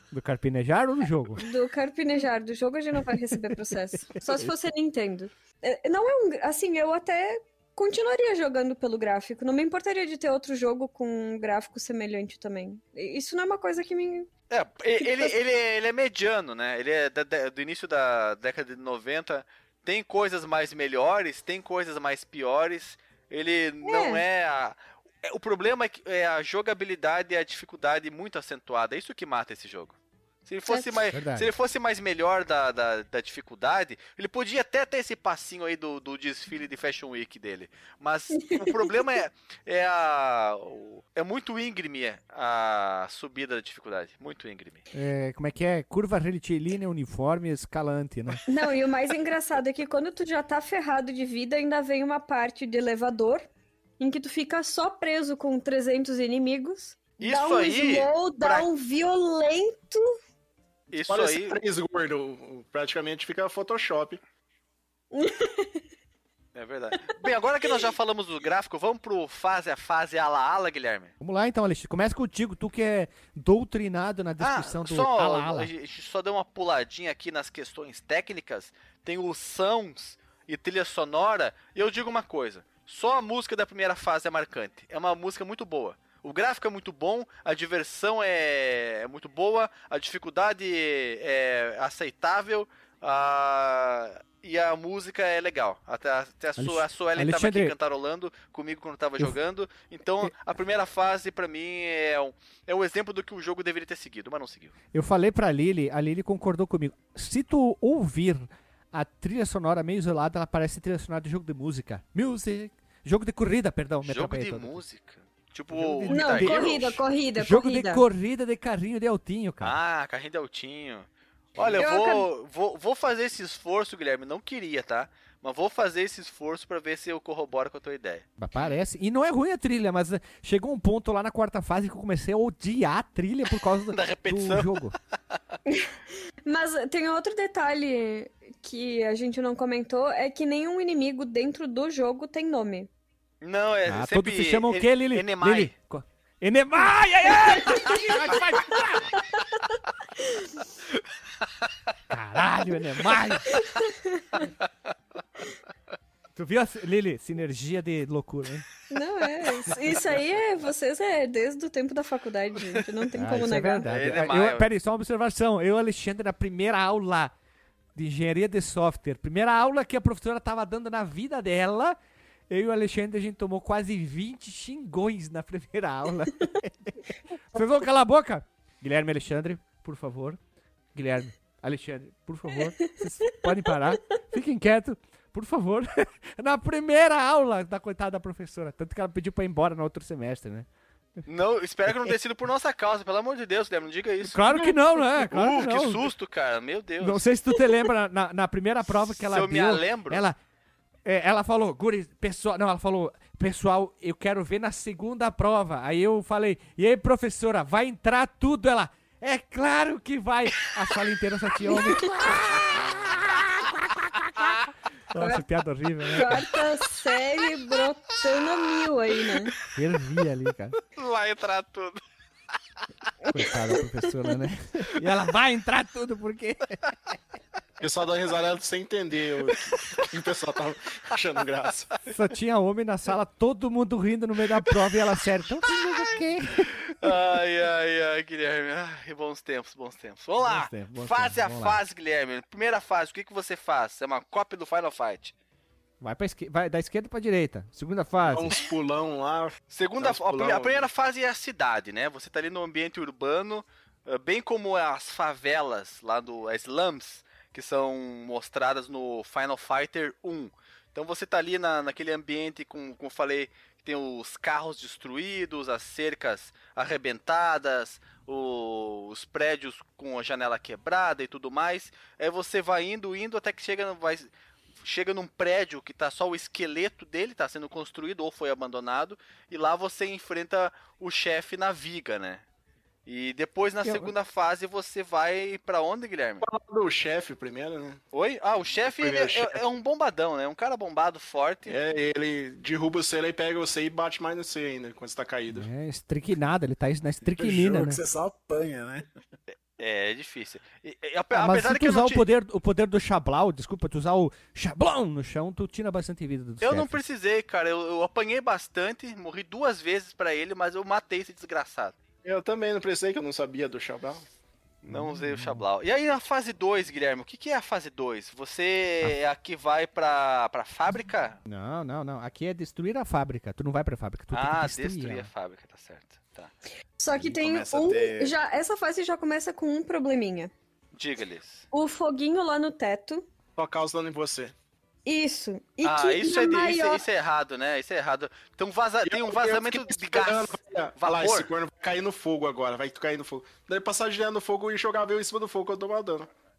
Do Carpinejar ou do jogo? Do Carpinejar, do jogo a gente não vai receber processo. Só se fosse Nintendo. É, Não é um. Assim, eu até continuaria jogando pelo gráfico. Não me importaria de ter outro jogo com um gráfico semelhante também. Isso não é uma coisa que me. É, ele, ele, ele é mediano, né? Ele é da- da- do início da década de 90. Tem coisas mais melhores, tem coisas mais piores. Ele não é a. é, O problema é que é a jogabilidade e a dificuldade muito acentuada. É isso que mata esse jogo. Se ele fosse É. mais, Verdade. se ele fosse mais melhor da, da, da dificuldade, ele podia até ter esse passinho aí do, do desfile de Fashion Week dele. Mas o problema é, é a. o- É muito íngreme a subida da dificuldade. Muito íngreme. É, como é que é? Curva retilínea, uniforme, escalante, né? Não, e o mais engraçado é que quando tu já tá ferrado de vida, ainda vem uma parte de elevador em que tu fica só preso com 300 inimigos. dá Isso um aí, slow, dá pra- um violento. Isso Olha aí. três gordo, praticamente fica Photoshop. É verdade. Bem, agora que nós já falamos do gráfico, vamos pro fase a fase ala ala, Guilherme. Vamos lá então, Alexandre. Começa contigo, tu que é doutrinado na descrição ah, do só, ala ala. A gente só deu uma puladinha aqui nas questões técnicas. Tem os sons e trilha sonora. E eu digo uma coisa: só a música da primeira fase é marcante. É uma música muito boa. O gráfico é muito bom, a diversão é, é muito boa, a dificuldade é aceitável. a- E a música é legal. Até, até a, sua, a Suelen tava aqui cantarolando comigo quando tava Eu- jogando. Então, a primeira fase, pra mim, é um, é um exemplo do que o jogo deveria ter seguido, mas não seguiu. Eu falei pra Lili, a Lili concordou comigo. Se tu ouvir a trilha sonora meio isolada, ela parece trilha sonora de jogo de música. Music. Jogo de corrida, perdão. Jogo de música. Tipo, Jogo de- Não, Hero. corrida, corrida, Jogo corrida. de corrida de carrinho de altinho, cara. Ah, carrinho de altinho. Olha, eu vou, vou, vou fazer esse esforço, Guilherme. Não queria, tá? Mas vou fazer esse esforço pra ver se eu corroboro com a tua ideia. Mas Parece. E não é ruim a trilha, mas eh, chegou um ponto lá na quarta fase que eu comecei a odiar a trilha por causa Da repetição. do jogo. Mas tem outro detalhe que a gente não comentou, é que nenhum inimigo dentro do jogo tem nome. Não, é Ah, sempre... todos se chamam o quê, Lili? Enemai. Lili? Enemai! Ai, ai! Caralho, Enemai! Tu viu, a, Lili? Sinergia de loucura, hein? Não, é. isso- aí é. Vocês é desde o tempo da faculdade, gente. Não tem Ah, como isso é negar. verdade. Enemai. Eu, peraí, só uma observação. Eu Alexandre, na primeira aula de engenharia de software, primeira aula que a professora tava dando na vida dela, eu e o Alexandre, a gente tomou quase 20 xingões na primeira aula. Vocês vão calar a boca? Guilherme Alexandre, por favor. Guilherme, Alexandre, por favor. Vocês podem parar. Fiquem quietos, por favor. na primeira aula da coitada da professora. Tanto que ela pediu pra ir embora no outro semestre, né? Não, espero que não tenha sido por nossa causa. Pelo amor de Deus, Guilherme, não diga isso. Claro que não, né? Claro uh, que que susto, cara. Meu Deus. Não sei se tu te lembra na, na primeira prova que ela Se eu me deu. lembro. Ela, é, ela falou, Guri, pessoal. Não, ela falou, pessoal, eu quero ver na segunda prova. Aí eu falei, e aí, professora, vai entrar tudo? Ela, é claro que vai. A sala inteira só tinha homem. Nossa, piada horrível, né? Quarta série brotando a mil aí, né? Fervia ali, cara. Vai entrar tudo. Coitada da professora, né? E ela vai entrar tudo, porque. O pessoal dá uma risada sem entender o que o pessoal tava achando graça. Só tinha homem na sala, todo mundo rindo no meio da prova e ela. Então, quê? Ai, ai, ai, Guilherme. Ai, bons tempos, bons tempos. Vamos lá. Bons tempos, bons fase tempos, a vamos lá. fase, Guilherme. Primeira fase, o que, que você faz? É uma cópia do Final Fight. Vai, pra esque... vai da esquerda pra direita. Segunda fase. Dá uns pulão lá. Segunda, uns pulão. a primeira fase é a cidade, né? Você tá ali no ambiente urbano, eh, bem como as favelas lá do as slums, que são mostradas no Final Fighter 1. Então você tá ali na, naquele ambiente, com, como eu falei, tem os carros destruídos, as cercas arrebentadas, o- os prédios com a janela quebrada e tudo mais. Aí você vai indo, indo, até que chega, vai, chega num prédio que tá só o esqueleto dele, tá sendo construído ou foi abandonado, e lá você enfrenta o chefe na viga, né? E depois na segunda fase você vai pra onde, Guilherme? Fala do chefe primeiro, né? Oi? Ah, o chefe Primeiro é, chefe. é um bombadão, né? Um cara bombado, forte. É, ele derruba você, ele pega você e bate mais no você ainda, quando você tá caído. É, estriquinada, ele tá na estriquinina, né? que você só apanha, né? É, é difícil. E- e- ape- Ah, mas apesar se de tu usar não, o poder, o poder do Xablau, desculpa, tu usar o Xablão no chão, tu tira bastante vida do eu não chefe. precisei, cara. Eu, eu apanhei bastante, morri duas vezes pra ele, mas eu matei esse desgraçado. Eu também não precisei, que eu não sabia do Xabal. Não Hum. usei o Xablau. E aí na fase 2, Guilherme, o que, que é a fase 2? Você é a que vai pra, pra fábrica? Não, não, não. Aqui é destruir a fábrica. Tu não vai pra fábrica, tu tem Ah, que destruir, destruir a fábrica, tá certo. Tá. Só que Aí tem um. ter- Já, essa fase já começa com um probleminha. Diga-lhes. O foguinho lá no teto. Causa dano em você. Isso. E Ah, que isso é, isso, maior... é, isso é errado, né? Isso é errado. Então vaza, tem um Eu- vazamento eu de gás. olha, olha lá, esse corno vai cair no fogo agora, vai cair no fogo. Daí passar direto no fogo e jogar eu em cima do fogo que eu tô mal dano.